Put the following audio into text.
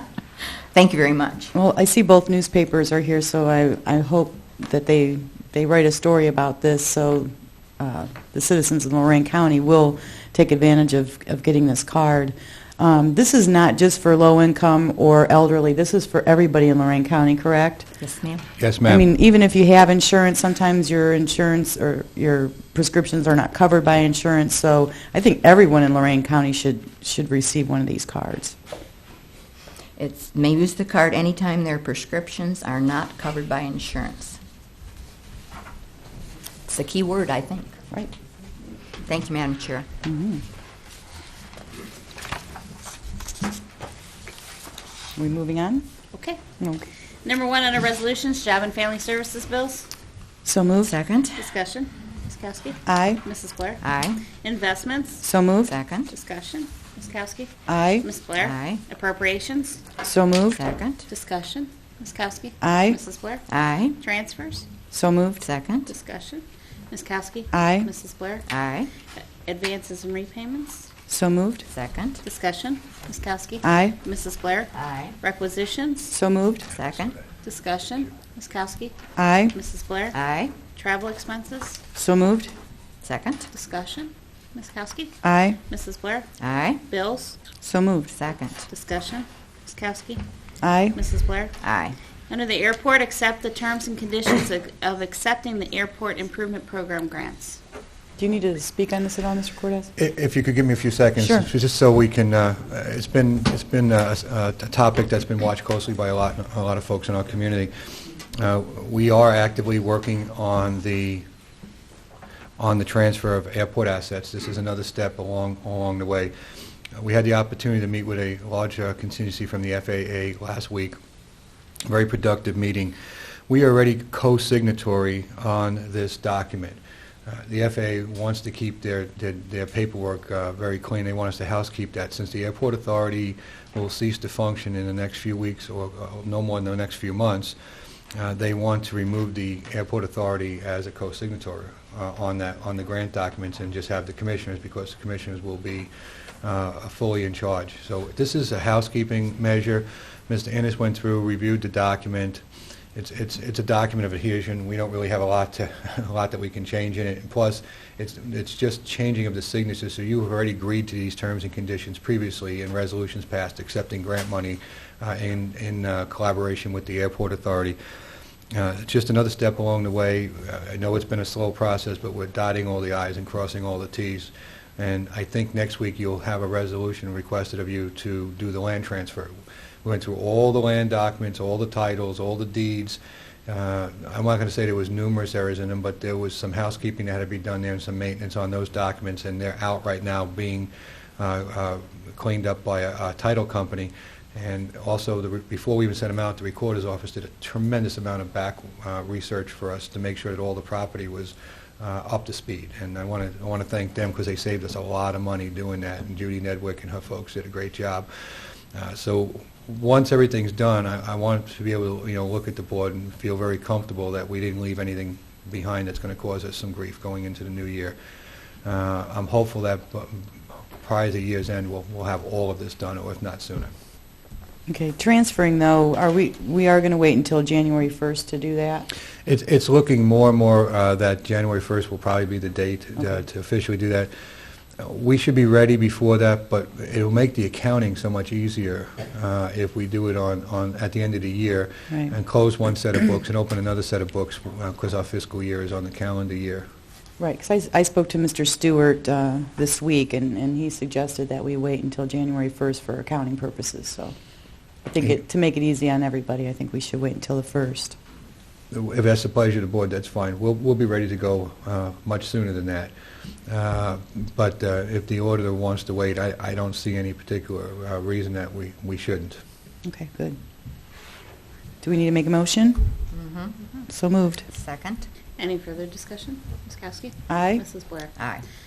Thank you very much. Well, I see both newspapers are here, so I, I hope that they, they write a story about this so uh, the citizens of Lorraine County will take advantage of, of getting this card. Um, this is not just for low income or elderly. This is for everybody in Lorraine County, correct? Yes, ma'am. Yes, I mean, ma'am. even if you have insurance, sometimes your insurance or your prescriptions are not covered by insurance. So I think everyone in Lorraine County should, should receive one of these cards. It's, may use the card anytime their prescriptions are not covered by insurance. It's a key word, I think. Right. Thank you, Madam Chair. Are we moving on? Okay. Okay. Number one under resolutions, job and family services bills. So moved. Second? Discussion. Ms. Kowski. Aye. Mrs. Blair. Aye. Investments. So moved. Second? Discussion. Ms. Kowski. Aye. Ms. Blair. Aye. Appropriations. So moved. Second? Discussion. Ms. Kowski. Aye. Mrs. Blair. Aye. Transfers. So moved. Second? Discussion. Ms. Kowski. Aye. Mrs. Blair. Aye. Advances and repayments. So moved. Second? Discussion. Ms. Kowski. Aye. Mrs. Blair. Aye. Requisitions. So moved. Second? Discussion. Ms. Kowski. Aye. Mrs. Blair. Aye. Travel expenses. So moved. Second? Discussion. Ms. Kowski. Aye. Mrs. Blair. Aye. Bills, So moved. Second? discussion. Ms. Kowski, Aye. Mrs. Blair. Aye. Under the airport, accept the terms and conditions of- of accepting the airport improvement program grants. Do you need to speak on this at all, Mr. Cortez? I- If you could give me a few seconds. Sure. Just so we can, uh, it's been, it's been uh, s- uh, a topic that's been watched closely by a lot, a lot of folks in our community. Uh, We are actively working on the, on the transfer of airport assets. This is another step along, along the way. Uh, We had the opportunity to meet with a large uh, contingency from the FAA last week, very productive meeting. We are already co-signatory on this document. Uh, The FAA wants to keep their, their their paperwork uh, very clean. They want us to housekeep that. Since the airport authority will cease to function in the next few weeks, or uh, no more than the next few months, uh, they want to remove the airport authority as a co-signatory uh, on that, on the grant documents, and just have the commissioners, because the commissioners will be uh, fully in charge. So this is a housekeeping measure. Mr. Ennis went through, reviewed the document. It's, it's, it's a document of adhesion. We don't really have a lot to, a lot that we can change in it. And plus, it's, it's just changing of the signatures, so you have already agreed to these terms and conditions previously in resolutions passed accepting grant money uh, in, in uh, collaboration with the airport authority. Uh, It's just another step along the way. Uh, I know it's been a slow process, but we're dotting all the i's and crossing all the t's. And I think next week you'll have a resolution requested of you to do the land transfer. We went through all the land documents, all the titles, all the deeds. Uh, I'm not going to say there was numerous errors in them, but there was some housekeeping that had to be done there and some maintenance on those documents, and they're out right now being uh, uh, cleaned up by a a title company. And also, the re- before we even sent them out, the Recorder's Office did a tremendous amount of back uh, research for us to make sure that all the property was uh, up to speed. And I want to, I want to thank them because they saved us a lot of money doing that. And Judy Nedwick and her folks did a great job. Uh, So, once everything's done, I I want to be able to, you know, look at the board and feel very comfortable that we didn't leave anything behind that's going to cause us some grief going into the new year. Uh, I'm hopeful that uh, prior to the year's end, we'll we'll have all of this done, or if not sooner. Okay, transferring though, are we, we are going to wait until January 1st to do that? It's, it's looking more and more uh, that January 1st will probably be the date uh, Okay. to officially do that. Uh, We should be ready before that, but it'll make the accounting so much easier uh, if we do it on, on, at the end of the year. Right. And close one set of books and open another set of books, because our fiscal year is on the calendar year. Right, because I, I spoke to Mr. Stewart uh, this week, and, and he suggested that we wait until January 1st for accounting purposes, so I think it, to make it easy on everybody, I think we should wait until the 1st. If that's the pleasure of the board, that's fine. We'll, we'll be ready to go uh, much sooner than that. Uh, But uh, if the auditor wants to wait, I, I don't see any particular uh, reason that we, we shouldn't. Okay, good. Do we need to make a motion? So moved. Mm-hmm. Second? Any further discussion? Ms. Kowski? Aye. Mrs. Blair? Aye.